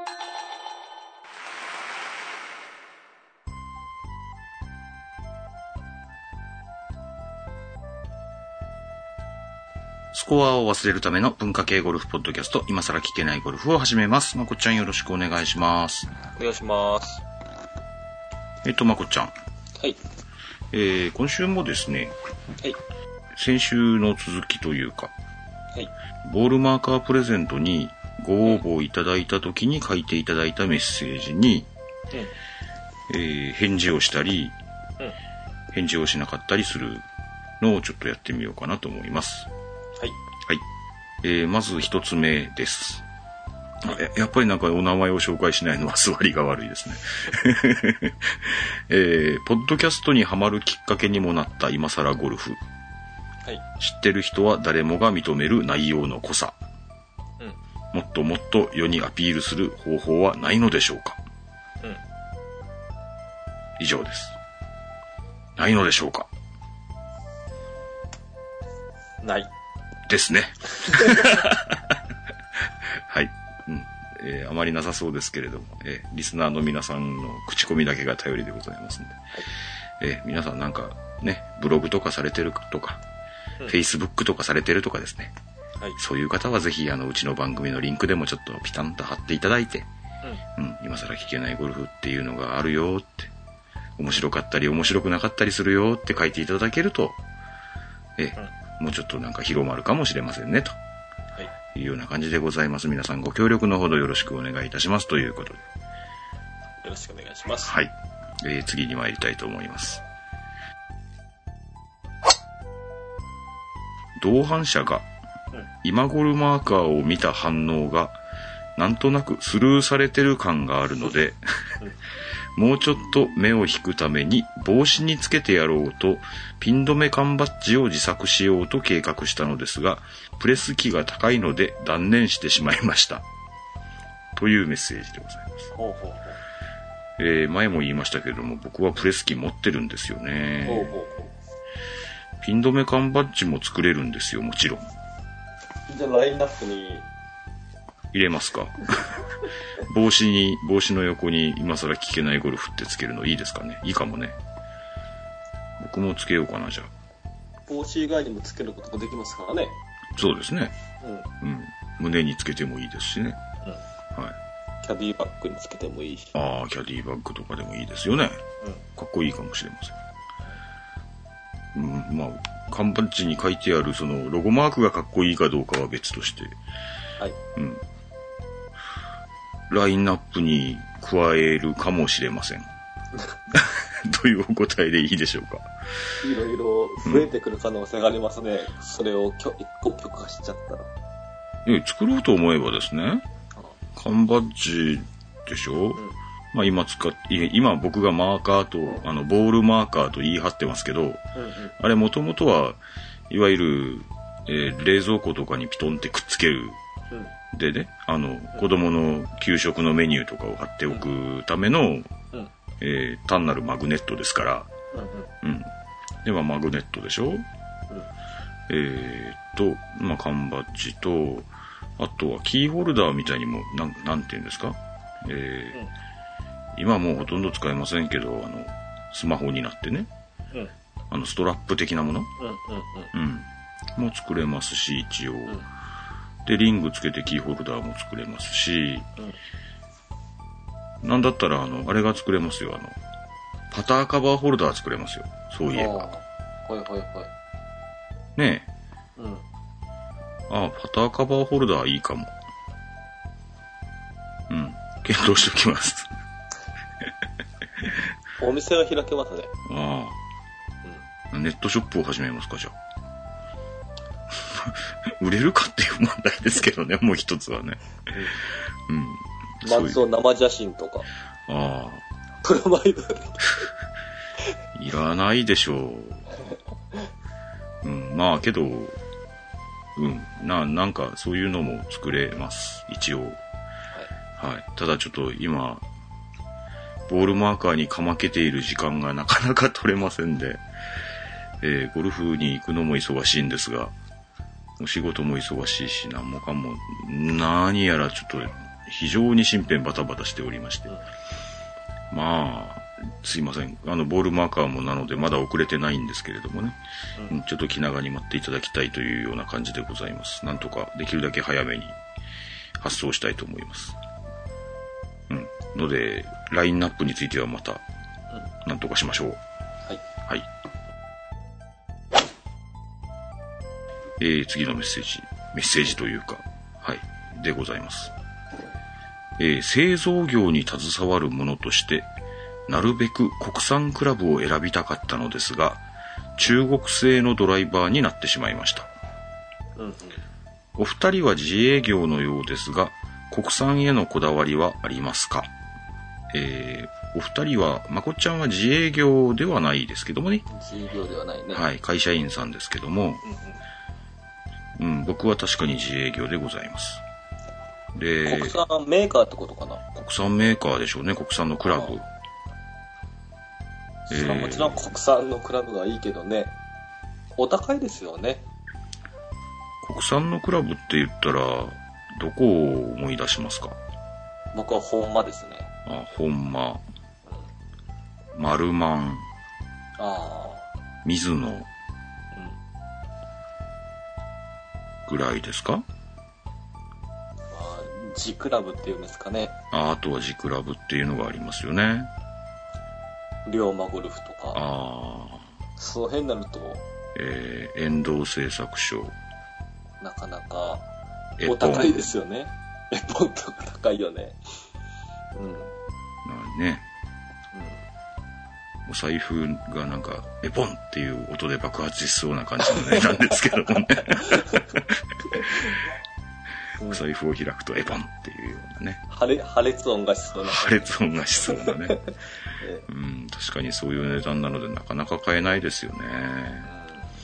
コアを忘れるための文化系ゴルフポッドキャスト、今更聞けないゴルフを始めます。まこっちゃんよろしくお願いします。お願いします。えっと、まこっちゃん。はい。えー、今週もですね、はい。先週の続きというか、はい。ボールマーカープレゼントにご応募いただいた時に書いていただいたメッセージに、うん。えー返事をしたり、うん。返事をしなかったりするのをちょっとやってみようかなと思います。はい。はい。えー、まず一つ目です。あややっぱりなんかお名前を紹介しないのは座りが悪いですね。えー、ポッドキャストにハマるきっかけにもなった今更ゴルフ。はい。知ってる人は誰もが認める内容の濃さ。うん。もっともっと世にアピールする方法はないのでしょうかうん。以上です。ないのでしょうかない。ですね。えーあまりなさそうですけれども、えーリスナーの皆さんの口コミだけが頼りでございますんで。えー皆さんなんかね、ブログとかされてるとか、うん Facebook とかされてるとかですね。はい。そういう方はぜひ、あの、うちの番組のリンクでもちょっとピタンと貼っていただいて、うん。うん、今更聞けないゴルフっていうのがあるよって、面白かったり面白くなかったりするよって書いていただけると、ええ、もうちょっとなんか広まるかもしれませんね、とはい。いうような感じでございます。皆さんご協力のほどよろしくお願いいたしますということで。よろしくお願いします。はい。えー次に参りたいと思います。同伴者がうん。今ゴルマーカーを見た反応がなんとなくスルーされてる感があるので、もうちょっと目を引くために帽子につけてやろうとピン止め缶バッジを自作しようと計画したのですが、プレス機が高いので断念してしまいました。というメッセージでございます。ほうほうほえー前も言いましたけれども、僕はプレス機持ってるんですよう。ほうね。ほうほピン止め缶バッジも作れるんですよ、もちろん。う。じゃあラインナップに、入れますか？帽子に、帽子の横に今更聞けないゴルフってつけるのいいですかね？いいかもね。僕もつけようかな、じゃあ。帽子以外にもつけることができますからね。そうですね。うん。うん。胸につけてもいいですしね。うん。はい。キャディバッグにつけてもいいし。ああ、キャディバッグとかでもいいですよね。うん。かっこいいかもしれません。うん、まあ、缶バッジに書いてあるそのロゴマークがかっこいいかどうかは別として、はい。うん。ラインナップに加えるかもしれません。というお答えでいいでしょうか？いろいろ増えてくる可能性がありますね。それをきょ一個許可しちゃったら。いや作ろうと思えばですね、缶バッジでしょ、うん。まあ今使っい今僕がマーカーと、あの、ボールマーカーと言い張ってますけど、うんうん。あれもともとは、いわゆる、えー冷蔵庫とかにピトンってくっつける。うん。でね、あの、子供の給食のメニューとかを貼っておくための、うん。えー単なるマグネットですから、うん。うん。で、まあマグネットでしょ？えーっと、まあ缶バッジと、あとはキーホルダーみたいにも、なん、なんていうんですか？えーうん今もうほとんど使えませんけど、あの、スマホになってね。あの、ストラップ的なもの？うん。も作れますし、一応。んで、リングつけてキーホルダーも作れますし、うん。なんだったら、あの、あれが作れますよ、あの、パターカバーホルダー作れますよ。そういえば。はいはいはい。ねえ。うん。ああ、パターカバーホルダーいいかも。うん。検討しておきます。お店が開けますね。ああ。ネットショップを始めますか、じゃあ。売れるかっていう問題ですけどね、もう一つはね。うん。松尾生写真とか、ああ。プロマイド。いらないでしょう。うん、まあけど、うん、な、なんかそういうのも作れます、一応。はい。ただちょっと今、ボールマーカーにかまけている時間がなかなか取れませんで、えーゴルフに行くのも忙しいんですが、お仕事も忙しいし、何もかも、何やらちょっと非常に身辺バタバタしておりまして。まあ、すいません。あの、ボールマーカーもなのでまだ遅れてないんですけれどもね。うんうんちょっと気長に待っていただきたいというような感じでございます。なんとかできるだけ早めに発送したいと思います。うん。ので、ラインナップについてはまた、なんとかしましょう。えー、次のメッセージ。メッセージというか、はい。でございます。えー、製造業に携わる者として、なるべく国産クラブを選びたかったのですが、中国製のドライバーになってしまいました。うんうん。お二人は自営業のようですが、国産へのこだわりはありますか？えー、お二人は、まこっちゃんは自営業ではないですけどもね。自営業ではないね。い。はい、会社員さんですけども、うんうん。うん、僕は確かに自営業でございます。で、国産メーカーってことかな？国産メーカーでしょうね、国産のクラブ。えーもちろん国産のクラブがいいけどね。お高いですよね。国産のクラブって言ったら、どこを思い出しますか？僕は本間ですね。あ、本間、マルマン、あ水野ぐらいですか？まあ、G クラブっていうんですかね。ああとはジクラブっていうのがありますよね。龍馬ゴルフとか。ああ、その辺になると、えー、遠藤製作所、なかなか、お高いですよね。エポンとか高いよね。うん。うん。まあね、お財布がなんか、エポンっていう音で爆発しそうな感じの値段ですけどもね。うんお財布を開くとエポンっていうようなね。破裂破裂音がしそうな。破裂音がしそうなね。えうん、確かにそういう値段なのでなかなか買えないですよね。